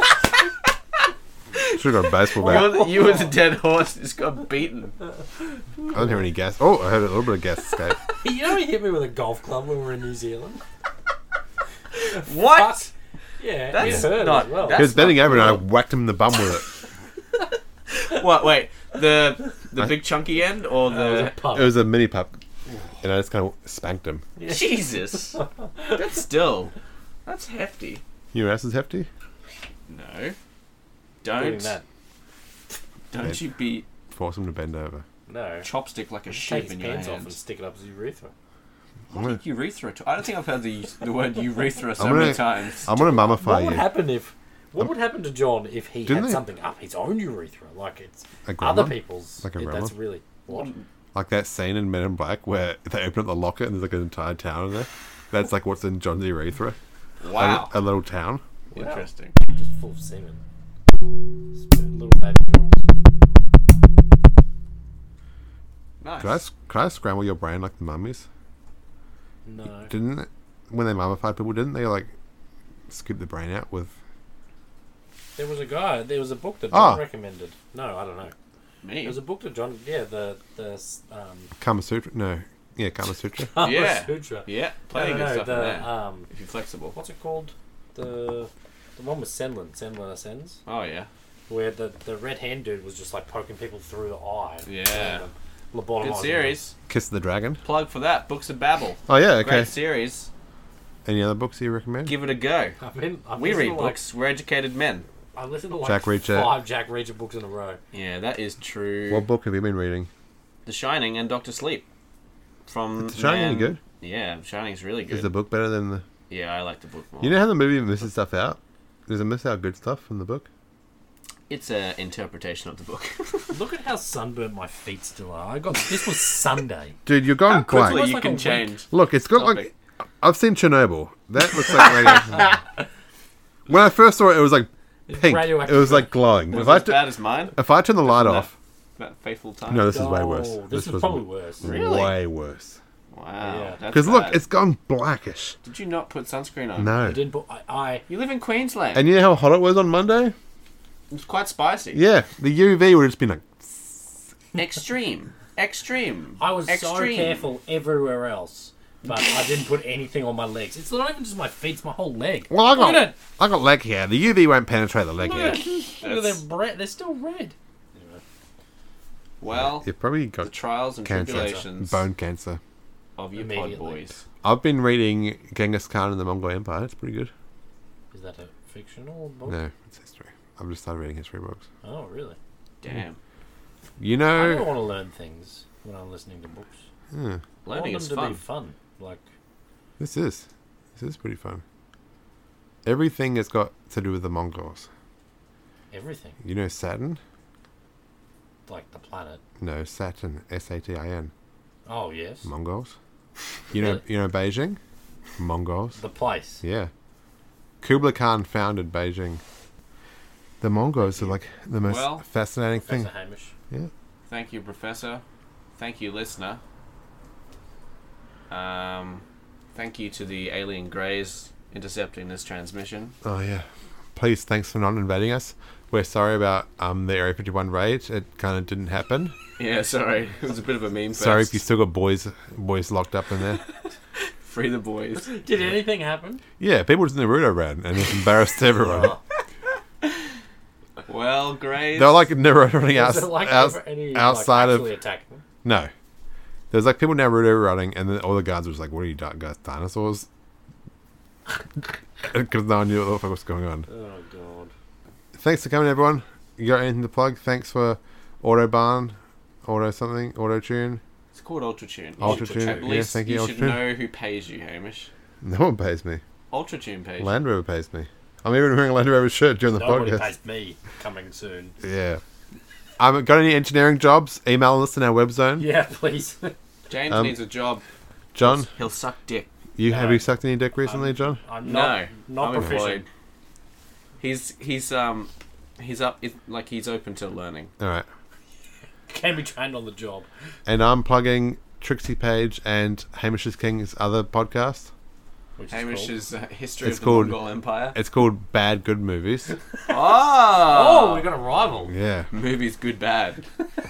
Should have got a baseball You're bat. the, you were the dead horse that just got beaten. I don't hear any gas. Oh, I heard a little bit of gas escape. You know, he hit me with a golf club when we were in New Zealand. What? Yeah, That's it hurt not- as well. He that's- was bending over and I whacked him in the bum with What? Wait. The the big chunky end or It was a the pub. it. It was a mini pup, and I just kind of spanked him. Jesus? That's still. That's hefty. Your ass is hefty. No. doing Don't that. don't you be Force him to bend over. No. chopstick like a Take sheep his in your pants off and hand. stick it up his urethra. I'm gonna, Urethra. I don't think I've heard the the word urethra so I'm gonna- many times. I'm gonna What mummify would you. happen if? What would happen to John if he Um, Didn't had they- something up his own urethra, like it's A grandma? other people's? Like a it- that's grandma? really what. Like that scene in Men in Black where they open up the locker and there's like an entire town in there. That's like what's in John's urethra. Wow. A, a little town. Interesting. Just full of semen. Sp- Little baby John. Nice. Could I, s- could I scramble your brain like the mummies? No. Didn't when they mummified people? Didn't they like scoop the brain out with? There was a guy. There was a book that Ah. John recommended. No, I don't know. Me. There was a book that John. Yeah, the the s- um. Kama Sutra? No. Yeah, Kama Sutra. Kama Yeah. Sutra. Yeah. No, Plenty no, of good no, stuff in there. the um. if you're flexible. What's it called? The the one with Senlin. Senlin ascends. Oh yeah. where the, the red hand dude was just like poking people through the eye. and Yeah. killing them, Lobotomizing. Good them. series. Kiss the Dragon. Plug for that. Books of Babel. Oh yeah. Okay. Great series. Any other books you recommend? Give it a go. I've been, I've We listened read to, like, books. We're educated men. I listened to like Jack Reacher. five Jack Reacher books in a row. Yeah, that is true. what book have you been reading? the Shining and Doctor Sleep. From The Shining man- good? Yeah, Shining's really Is the good. book better than the? Yeah, I like the book more. You know how the movie misses stuff out. Does it miss out good stuff from the book? it's a interpretation of the book. Look at how sunburnt my feet still are. I got this was Sunday. Dude, you're going Oh, Quickly, blank. you like a can week. change. Look, it's got Topic. like I've seen Chernobyl. That looks like radiation. when I first saw it, it was like pink. It radioactive. was like glowing. If Was it I, as tu- bad as mine? if I turn the light that- off, That faithful time. no, this is way worse. Oh, This, was was probably worse. Really? way worse. Wow. Yeah. that's Because look, bad. it's gone blackish. Did you not put sunscreen on? I No. didn't. But I, I You live in Queensland. And you know how hot it was on Monday? it's quite spicy. Yeah, the UV would have just been like, Extreme. Extreme. I was so Extreme. careful everywhere else, but I didn't put anything on my legs. It's not even just my feet; it's my whole leg. well, I Look got, at it. I got leg hair. The UV won't penetrate the leg Look hair. at it. Look at That's- them bre- They're still red. Well, You probably the got trials and cancer, tribulations bone cancer. of your pod Immediately. boys. I've been reading Genghis Khan and the Mongol Empire. It's pretty good. Is that a fictional book? No, it's history. I'm just started reading history books. Oh, really? Mm. Damn. You I don't know, want to learn things when I'm listening to books. yeah, Learning I want is them to fun. be fun. Like, this is this is pretty fun. Everything has got to do with the Mongols. everything. You know Saturn? Like the planet. No, Saturn. S A T I N. Oh, yes. Mongols. You know, Really? you know Beijing. Mongols. The place. Yeah. Kublai Khan founded Beijing. The Mongols are like the most Well, fascinating Professor thing. Hamish. Thank you, Professor. Thank you, listener. Um, thank you to the alien greys intercepting this transmission. Oh yeah. Please, thanks for not invading us. We're sorry about um, the Area 51 raid. It kind of didn't happen. Yeah, sorry. It was a bit of a meme fest. Sorry if you still got boys boys locked up in there. Free the boys. Did anything happen? yeah, people just Naruto ran and it embarrassed everyone. Oh, Well, greys. They're like Naruto running out, was there, like, out- ever any, outside like, of actually attacking? no. There's like people Naruto running, and then all the guards were just like, "What are you di- guys, dinosaurs?" Because no one knew what the fuck was going on. Oh, God. thanks for coming, everyone. You got anything to plug? Thanks for Autobahn, Auto something, Auto Tune. It's called Ultratune. Ultra Tune, At yeah, least thank you you, should Ultra Tune. know who pays you, Hamish. No one pays me. Ultratune pays you. Land Rover pays me. I'm even wearing a Land Rover shirt during the Nobody podcast. pays me coming soon. Yeah. Um, got any engineering jobs? Email us in our web zone. Yeah, please. James Um, needs a job. John, He'll suck dick. you have No. you sucked any dick recently, John? I'm No, not, not I'm proficient. employed. He's he's um he's up it, like he's open to learning. All right. Can be trained on the job. And I'm plugging Trixie Page and Hamish's King's other podcast. Which is called- Hamish's uh, history It's of the called- Mongol Empire. It's called Bad Good Movies. Oh, Oh, we got a rival. yeah. movies good bad.